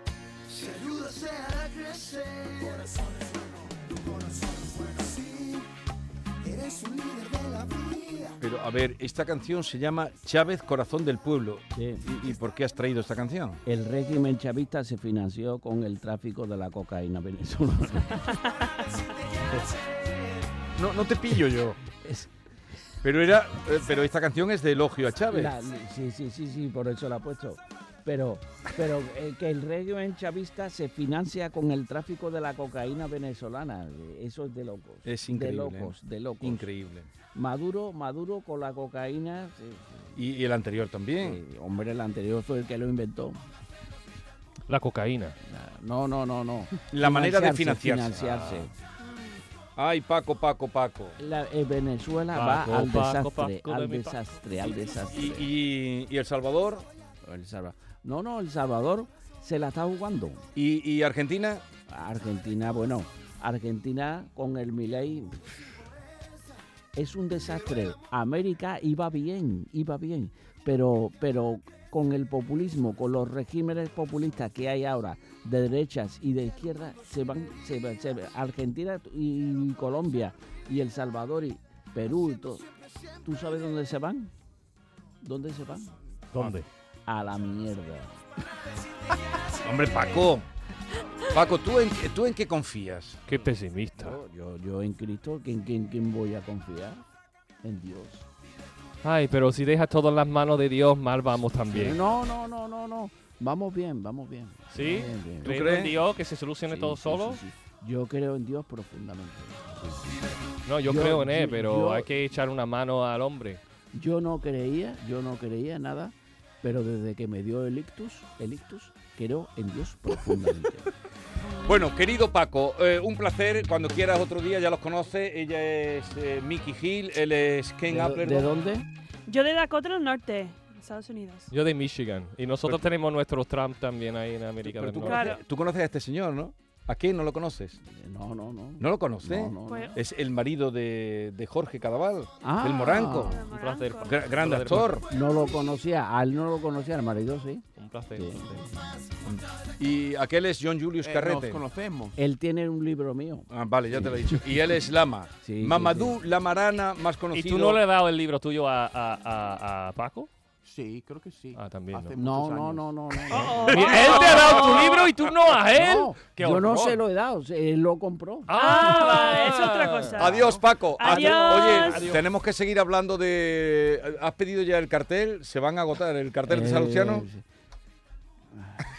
Pero a ver, esta canción se llama Chávez Corazón del Pueblo. ¿Y, y por qué has traído esta canción? El régimen chavista se financió con el tráfico de la cocaína venezolana. No, no te pillo yo. Es- Pero era, eh, pero esta canción es de elogio a Chávez. La- sí, sí, sí, sí, por eso la he puesto. pero, pero eh, que el régimen chavista se financia con el tráfico de la cocaína venezolana, eh, eso es de locos. Es increíble, ¿eh? De locos, de locos. Increíble. Maduro, Maduro con la cocaína, sí, Y, y el anterior también. sí, hombre, el anterior fue el que lo inventó. La cocaína. No, no, no, no. La manera de financiarse. Ah. financiarse. Ay, Paco, Paco, Paco. La- eh, Venezuela Paco, va al Paco, desastre, Paco de al mi Paco. desastre, al desastre. Y, y- y El Salvador El Salva- No, no, El Salvador se la está jugando. y, y Argentina. Argentina, bueno, Argentina con el Milei es un desastre. América iba bien, iba bien, pero, pero con el populismo, con los regímenes populistas que hay ahora, de derechas y de izquierda, se van, se, va- se va- Argentina y Colombia y El Salvador y Perú y todo. ¿Tú sabes dónde se van? ¿Dónde se van? ¿Dónde? A la mierda. Hombre, Paco. Paco, ¿tú en, ¿tú en qué confías? Qué pesimista. Yo, yo, yo en Cristo, ¿quién, quién, ¿quién voy a confiar? En Dios. Ay, pero si dejas todo en las manos de Dios, mal vamos también. No, no, no, no, no. Vamos bien, vamos bien. ¿Sí? Vamos bien. ¿Creyendo crees? en Dios que se solucione Sí, todo sí, solo? sí, sí. Yo creo en Dios profundamente. No, yo, Yo- creo en él, yo- pero yo- hay que echar una mano al hombre. Yo no creía, yo no creía nada, pero desde que me dio el ictus, el ictus, creo en Dios profundamente. Bueno, querido Paco, eh, un placer. Cuando quieras otro día ya los conoces. Ella es eh, Mickey Hill, él es ¿De, Ken do- Appler. de dónde? Yo de Dakota del Norte, Estados Unidos. Yo de Michigan. Y nosotros tenemos nuestros Trump también ahí en América Pero tú, del Norte. Claro. conoces, tú conoces a este señor, ¿no? ¿A quién no lo conoces? No, no, no. ¿No lo conoces? No, no, no. Pues- Es el marido de, de Jorge Cadaval, Ah, del Moranco. pues. Del Un placer, Moranco. Gra- gran Brother. actor. No lo conocía, al no lo conocía, al marido sí. Un placer. Sí. un placer. Y aquel es John Julius Eh, nos Carrete. conocemos. Él tiene un libro mío. Ah, vale, ya te lo he dicho. Y él es Lama. Sí, sí, Mamadou Lamarana, más ¿Y conocido. tú no le has dado el libro tuyo a, a- a- a Paco? Sí, creo que sí. Ah, también. ¿no? Hace No, muchos no, años. no, no, no. Oh, oh. Él te ha dado tu libro y tú no a él. No, ¡Qué yo no horror! se lo he dado, se- él lo compró. Ah, va, va, es otra cosa. Adiós, Paco. Hasta- Adiós. Oye, Adiós. tenemos que seguir hablando de. ¿Has pedido ya el cartel? ¿Se van a agotar el cartel de San Eh, Luciano? sí.